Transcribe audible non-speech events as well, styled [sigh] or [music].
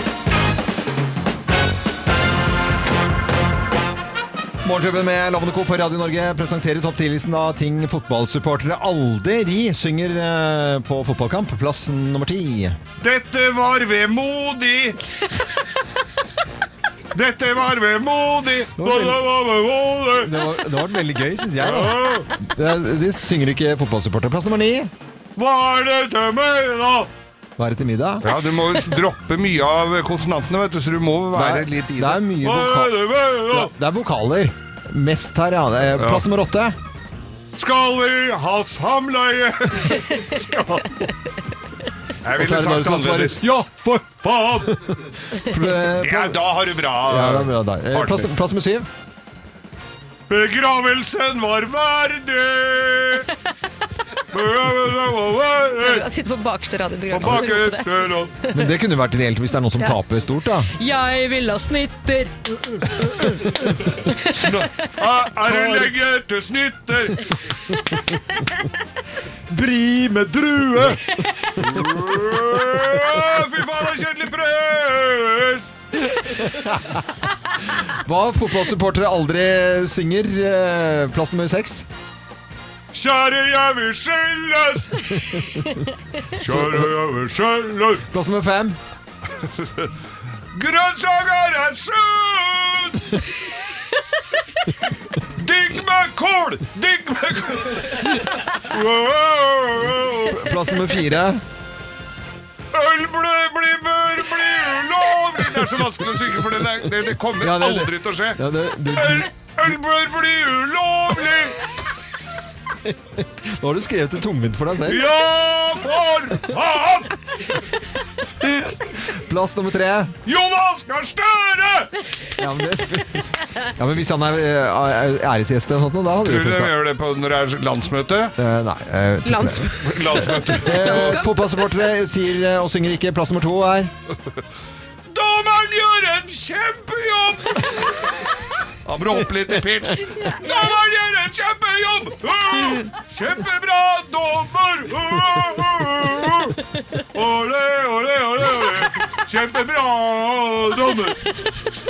Morgenklubben med Lovende Co. på Radio Norge presenterer topp 10-listen av ting fotballsupportere aldri synger eh, på fotballkamp. Plass nummer ti. Dette var vemodig! Dette var vemodig! Det var var Det var, det var veldig gøy, syns jeg. Da. Det, de synger ikke fotballsupportere. Plass nummer ni. Hva er det til meg, da? Hva er det til middag? Ja, du må droppe mye av konsonantene, vet du, så du må være Det er- litt i det. det er mye vokal- Hva er det til meg, da? Ja, det er vokaler. Mest her, ja. Det er Plass nummer åtte. Skal vi ha [laughs] samleie? Skal Og så Jeg ville er det noen sagt som annerledes. svarer, Ja, for faen! Ja, da har du bra. Ja, det er bra der. Eh, partner. Plass, plass nummer syv. Begravelsen var [laughs] verdig! Han sitter på bakste På radioprogram og roper det. bakerste rad. Men det kunne vært reelt hvis det er noen som Ja. taper stort, da. Jeg vil ha snitter! Er er du lenge til snitter? Bri med drue! Fy faen, det er kjedelig press! Hva fotballsupportere aldri synger. eh, Plass nummer seks. Kjære, jeg vil skyldes! Kjære, jeg vil skyldes! Plass nummer fem. Grønnsaker er sunt! Digg med kål! Digg med kål! Plass nummer fire. Øl ble, bli, bør bli ulovlig! Det er så vanskelig å synge, for det, er- det, det kommer Ja, det- det- aldri til å skje. Ja, det, det, Øl, øl bør bli ulovlig! nå har du skrevet det tungvint for deg selv. Ja, for faen! Plass nummer tre. Jonas Gahr Støre! Ja, men, det, ja, men hvis han er eh, æresgjest eller noe sånt, nå, da hadde Tror det du de funka. gjør det på når det er landsmøte? Eh, nei. eh, tror ikke det. Landsmøte. Eh, fotballsupportere sier eh, og synger ikke. Plass nummer to er Dommeren gjør en kjempejobb! [laughs] Han må hoppe litt i pitch. Dommeren gjør en kjempejobb! [laughs] Uh, Kjempebra, dommer! Uh, uh, uh. [laughs] Ole, ole, ole, ole. Kjempebra, dommer!